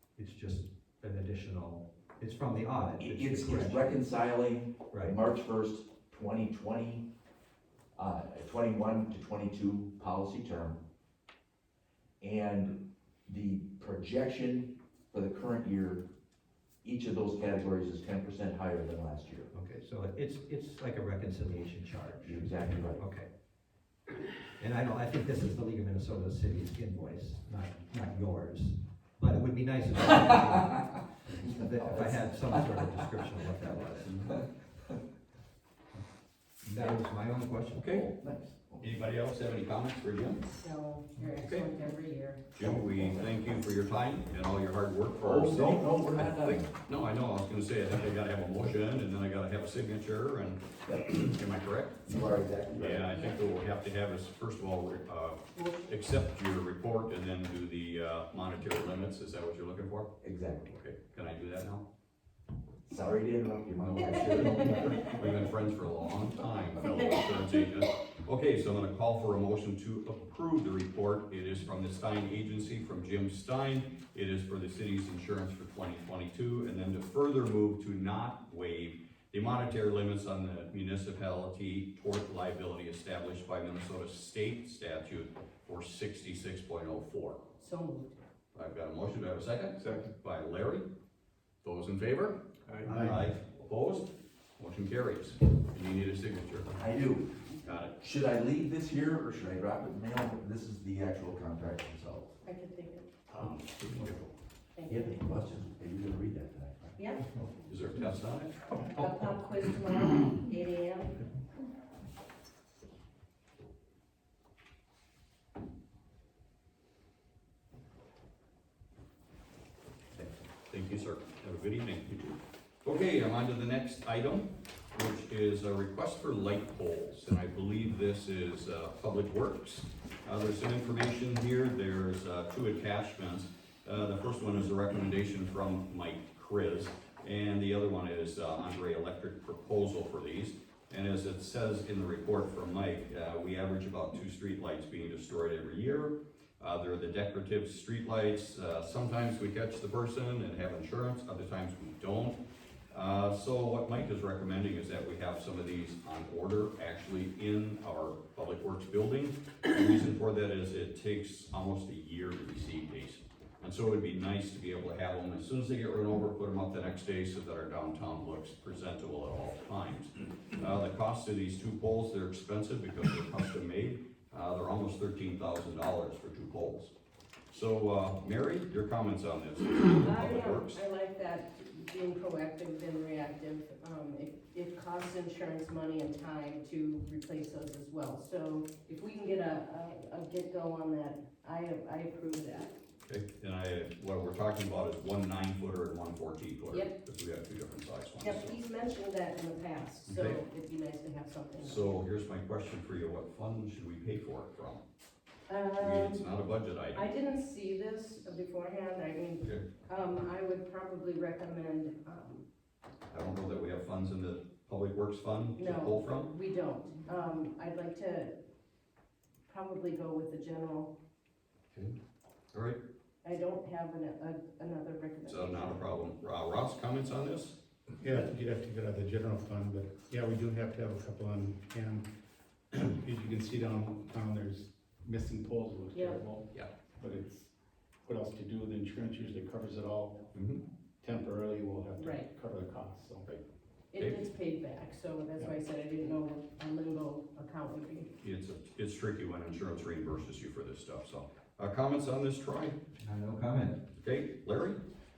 it's just an additional, it's from the audit. It- the It's, it's correction. reconciling Right, March first, twenty twenty, uh, twenty-one to twenty-two policy term. And the projection for the current year, each of those categories is ten percent higher than last year. okay, so it's, it's like a reconciliation You're charge, exactly right. okay. And I don't, I think this is the League of Minnesota Cities invoice, not, not yours, but it would be nice if I if I had some sort of description of what that was. That was my own question. Okay, Nice. anybody else have any comments for Jim? So you're Okay. excellent every year. Jim, we thank you for your time and all your hard work for Oh, our no, city. no, we're not I done. think- No, I know, I was gonna say, I think I gotta have a motion, and then I gotta have a signature, and, am I correct? You are exactly right. Yeah, I think that we'll have to have is, first of all, uh, accept your report and then do the, uh, monetary limits, is that what you're looking for? Exactly. Okay, can I do that now? Sorry to interrupt you, my No, wife. I shouldn't. We've been friends for a long time, fellow insurance agent. Okay, so I'm gonna call for a motion to approve the report. It is from the Stein Agency, from Jim Stein. It is for the city's insurance for twenty twenty-two, and then to further move to not waive the monetary limits on the municipality tort liability established by Minnesota state statute for sixty-six point oh four. So moved. I've got a motion, do I have a second? Second. By Larry. Those in favor? Aye. Opposed? Motion carries. And you need a signature. I do. Got it. Should I leave this here or should I drop it in the mail? This is the actual contract themselves. I could think of, Um, thank You have any you. questions? Are you gonna read that tonight? right? Yeah, Is there a test on it? a pop quiz tomorrow, eight AM. Thank you, sir. Have a good evening. Okay, I'm on to the next item, which is a request for light poles, and I believe this is, uh, Public Works. Uh, there's some information here, there's, uh, two attachments. Uh, the first one is a recommendation from Mike Kriz, and the other one is, uh, Andre Electric proposal for these. And as it says in the report from Mike, uh, we average about two streetlights being destroyed every year. Uh, they're the decorative streetlights, uh, sometimes we catch the person and have insurance, other times we don't. Uh, so what Mike is recommending is that we have some of these on order, actually in our Public Works building. The reason for that is it takes almost a year to receive these. And so it would be nice to be able to have them, as soon as they get run over, put them up the next day so that our downtown looks presentable at all times. Uh, the cost of these two poles, they're expensive because they're custom made, uh, they're almost thirteen thousand dollars for two poles. So, uh, Mary, your comments on this? I Public know, Works? I like that, being proactive than reactive. Um, it, it costs insurance money and time to replace those as well. So if we can get a, a, a get-go on that, I, I approve that. Okay, and I, what we're talking about is one nine footer and one fourteen footer. Yep. Because we have two different size Yep, ones. he's mentioned that in the past, so Okay. it'd be nice to have something. so. So here's my question for you, what fund should we pay for it from? I mean, Um, it's not a budget I item. didn't see this beforehand, I mean, Okay, Um, I would probably recommend, um, I don't know that we have funds in the Public Works Fund to No. pull from. we don't, um, I'd like to probably go with the general, All right, I don't have an, a, another recommendation. so not a problem. Uh, Ross, comments on this? Yeah, you'd have to get out of the general fund, but yeah, we do have to have a couple on hand. As you can see down, down there's missing poles, it looks Yeah. terrible. Yeah. But it's, what else to do, the insurance usually covers it all, Mm-hmm. temporarily we'll have Right. to cover the cost, so. It gets paid back, so that's why I said I didn't know what a limbo account would be. It's, a- it's tricky when insurance reimburses you for this stuff, so. Uh, comments on this, Troy? Uh, No comment. Okay, Larry?